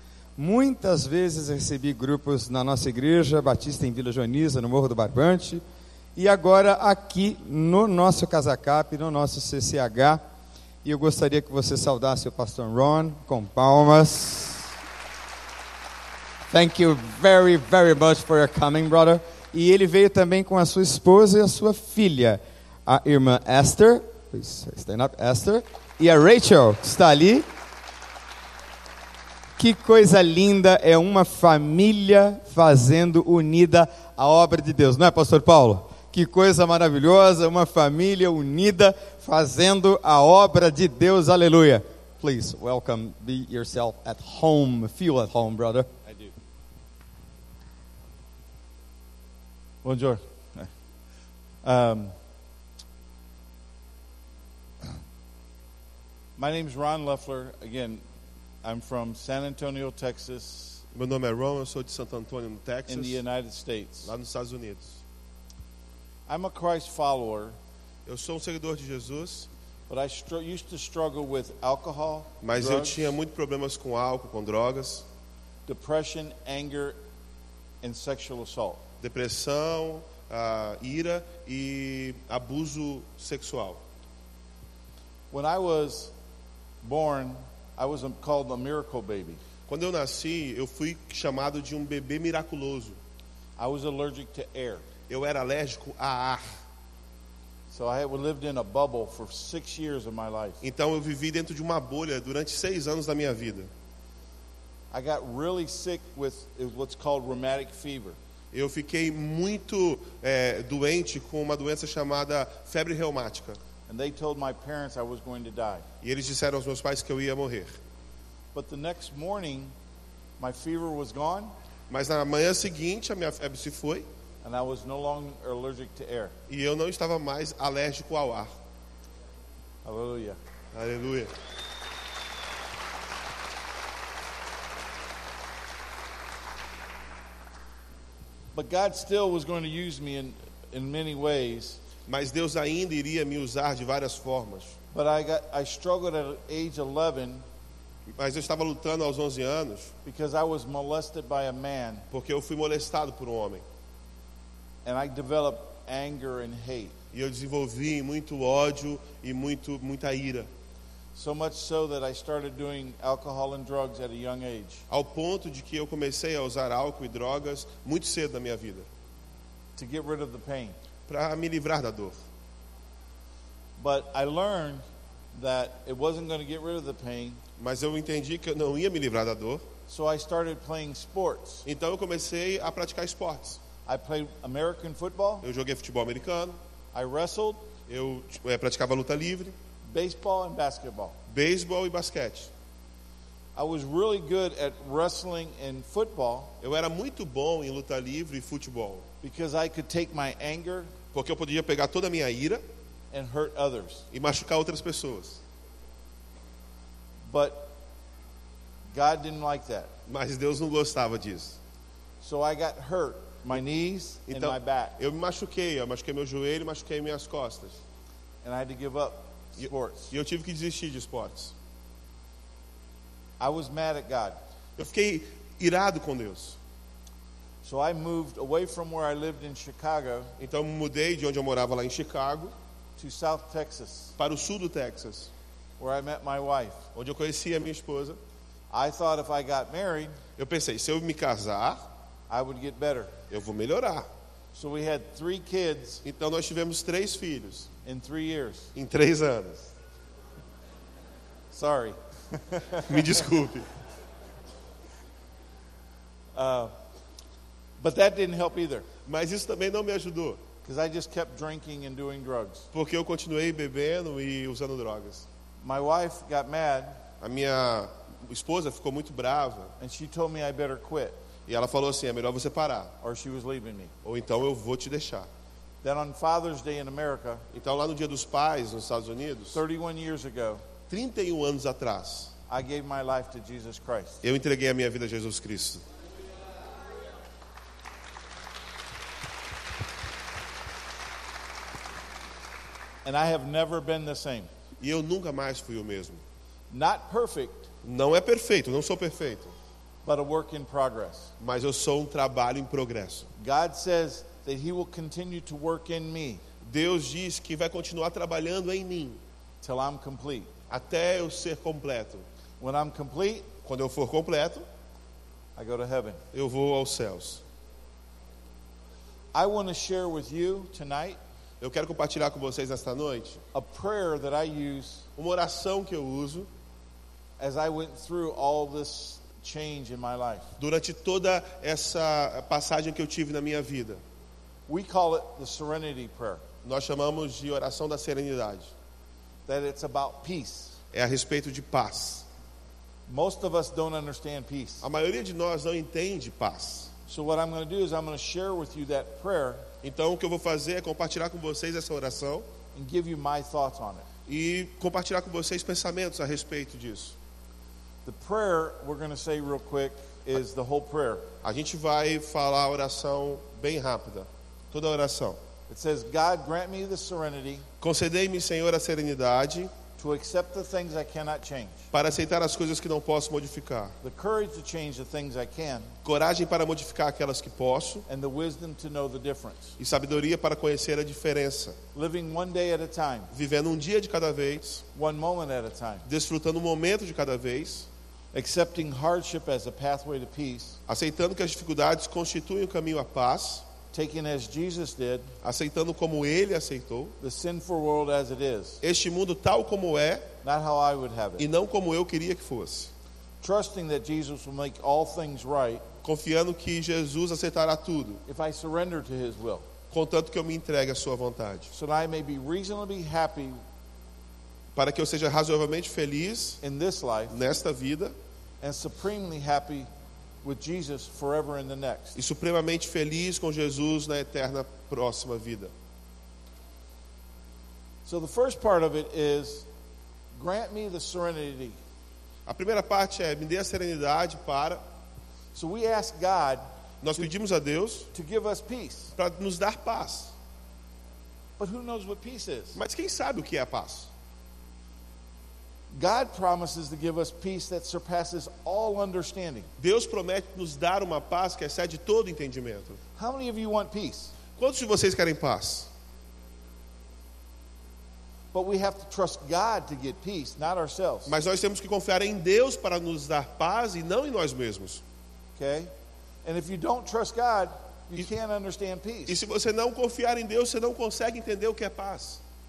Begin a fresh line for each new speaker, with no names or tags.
Muitas vezes recebi grupos na nossa igreja, Batista em Vila Joaniza, no Morro do Barbante, e agora aqui no nosso Casacap, no nosso CCH. E eu gostaria que você saudasse o pastor Ron com palmas. Thank you very, very much for your coming, brother. E ele veio também com a sua esposa e a sua filha, a irmã Esther, please stand up, Esther, e a Rachel, que está ali. Que coisa linda é uma família fazendo unida a obra de Deus, não é, Pastor Paulo? Que coisa maravilhosa, uma família unida fazendo a obra de Deus, aleluia. Please welcome, be yourself at home, feel at home, brother.
I do.
Bonjour. Um, my name's Ron Leffler. Again, I'm from San Antonio, Texas,
Meu nome é Ron, eu sou de Santo Antônio, no Texas,
in the United States.
lá nos Estados Unidos.
I'm a Christ follower,
Eu sou um seguidor de Jesus,
but I str- used to struggle with alcohol,
mas eu
drugs,
tinha muito problemas com álcool, com drogas,
depression, anger, and sexual assault.
depressão, ah, ira e abuso sexual.
When I was born, I was um, called a miracle baby.
Quando eu nasci, eu fui chamado de um bebê miraculoso.
I was allergic to air,
Eu era alérgico a ar.
so I had lived in a bubble for six years of my life.
Então eu vivi dentro de uma bolha durante seis anos da minha vida.
I got really sick with is what's called rheumatic fever.
Eu fiquei muito eh, doente com uma doença chamada febre reumática.
And they told my parents I was going to die.
E eles disseram aos meus pais que eu ia morrer.
But the next morning, my fever was gone,
Mas na manhã seguinte a minha febre se foi
and I was no longer allergic to air.
e eu não estava mais alérgico ao ar.
Hallelujah.
Aleluia.
But God still was going to use me in, in many ways.
Mas Deus ainda iria me usar de várias formas.
But I, got, I struggled at age 11
Mas eu estava lutando aos 11 anos
because I was molested by a man,
porque eu fui molestado por um homem.
and I developed anger and hate.
E eu desenvolvi muito ódio e muito, muita ira.
So much so that I started doing alcohol and drugs at a young age.
Ao ponto de que eu comecei a usar álcool e drogas muito cedo na minha vida.
to get rid of the pain.
Para me livrar da dor.
But I learned that it wasn't going to get rid of the pain,
Mas eu entendi que eu não ia me livrar da dor.
so I started playing sports.
Então eu comecei a praticar esportes.
I played American football,
Eu joguei futebol americano.
I wrestled,
Eu eh, praticava luta livre,
baseball, and basketball.
beisebol e basquete.
I was really good at wrestling and football
Eu era muito bom em luta livre e futebol,
because I could take my anger
porque eu podia pegar toda a minha ira
and hurt others.
e machucar outras pessoas.
But God didn't like that.
Mas Deus não gostava disso.
So I got hurt my knees and
Então
my back,
eu me machuquei, eu machuquei meu joelho, machuquei minhas costas.
and I had to give up sports.
E eu tive que desistir de esportes.
I was mad at God.
Eu fiquei irado com Deus.
So I moved away from where I lived in Chicago
Então eu me mudei de onde eu morava lá em Chicago
to South Texas,
para o sul do Texas,
where I met my wife.
onde eu conheci a minha esposa.
I thought if I got married,
Eu pensei, se eu me casar,
I would get better.
eu vou melhorar.
So we had three kids
Então nós tivemos três filhos
in three years.
em três anos.
Sorry.
Me desculpe.
But that didn't help either,
Mas isso também não me ajudou,
because I just kept drinking and doing drugs.
porque eu continuei bebendo e usando drogas.
My wife got mad,
A minha esposa ficou muito brava
and she told me I better quit,
e ela falou assim: é melhor você parar,
or she was leaving me.
ou então eu vou te deixar.
Then on Father's Day in America,
Então, lá no Dia dos Pais, nos Estados Unidos,
31 years ago,
31 anos atrás,
I gave my life to Jesus Christ.
eu entreguei a minha vida a Jesus Cristo.
And I have never been the same.
E eu nunca mais fui o mesmo.
Not perfect,
Não é perfeito, não sou perfeito,
but a work in progress.
mas eu sou um trabalho em progresso.
God says that He will continue to work in me
Deus diz que vai continuar trabalhando em mim
till I'm complete.
até eu ser completo.
When I'm complete,
Quando eu for completo,
I go to heaven.
eu vou aos céus.
I want to share with you tonight
Eu quero compartilhar com vocês nesta noite
a prayer that I use
uma oração que eu uso
as I went through all this change in my life.
durante toda essa passagem que eu tive na minha vida.
We call it the serenity prayer,
Nós chamamos de oração da serenidade.
that it's about peace.
É a respeito de paz.
Most of us don't understand peace.
A maioria de nós não entende paz.
So, what I'm going to do is I'm going to share with you that prayer
Então, o que eu vou fazer é compartilhar com vocês essa oração
and give you my thoughts on it.
e compartilhar com vocês pensamentos a respeito disso.
The prayer we're going to say real quick is the whole prayer.
A gente vai falar a oração bem rápida. Toda a oração.
It says, God grant me the serenity
Concedei-me, Senhor, a serenidade
to accept the things I cannot change,
para aceitar as coisas que não posso modificar,
the courage to change the things I can,
coragem para modificar aquelas que posso
and the wisdom to know the difference.
e sabedoria para conhecer a diferença,
Living one day at a time,
vivendo um dia de cada vez,
one moment at a time,
desfrutando um momento de cada vez,
accepting hardship as a pathway to peace,
aceitando que as dificuldades constituem o caminho à paz,
taking as Jesus did
aceitando como ele aceitou,
the sinful world as it is,
este mundo tal como é
not how I would have
e
it.
não como eu queria que fosse,
Trusting that Jesus will make all things right
confiando que Jesus aceitará tudo,
if I surrender to his will,
contanto que eu me entregue à sua vontade,
so that I may be reasonably happy
para que eu seja razoavelmente feliz
in this life
nesta vida
and supremely happy with Jesus forever in the next.
e supremamente feliz com Jesus na eterna próxima vida.
So the first part of it is grant me the serenity.
A primeira parte é me dê a serenidade para
So we ask God
nós pedimos a Deus
to give us peace.
para nos dar paz.
But who knows what peace is?
Mas quem sabe o que é a paz?
God promises to give us peace that surpasses all understanding.
Deus promete nos dar uma paz que excede todo entendimento.
How many of you want peace?
Quantos de vocês querem paz?
But we have to trust God to get peace, not ourselves.
Mas nós temos que confiar em Deus para nos dar paz e não em nós mesmos.
Okay? And if you don't trust God, you
Is-
can't understand
E
peace.
se você não confiar em Deus, você não consegue entender o que é paz.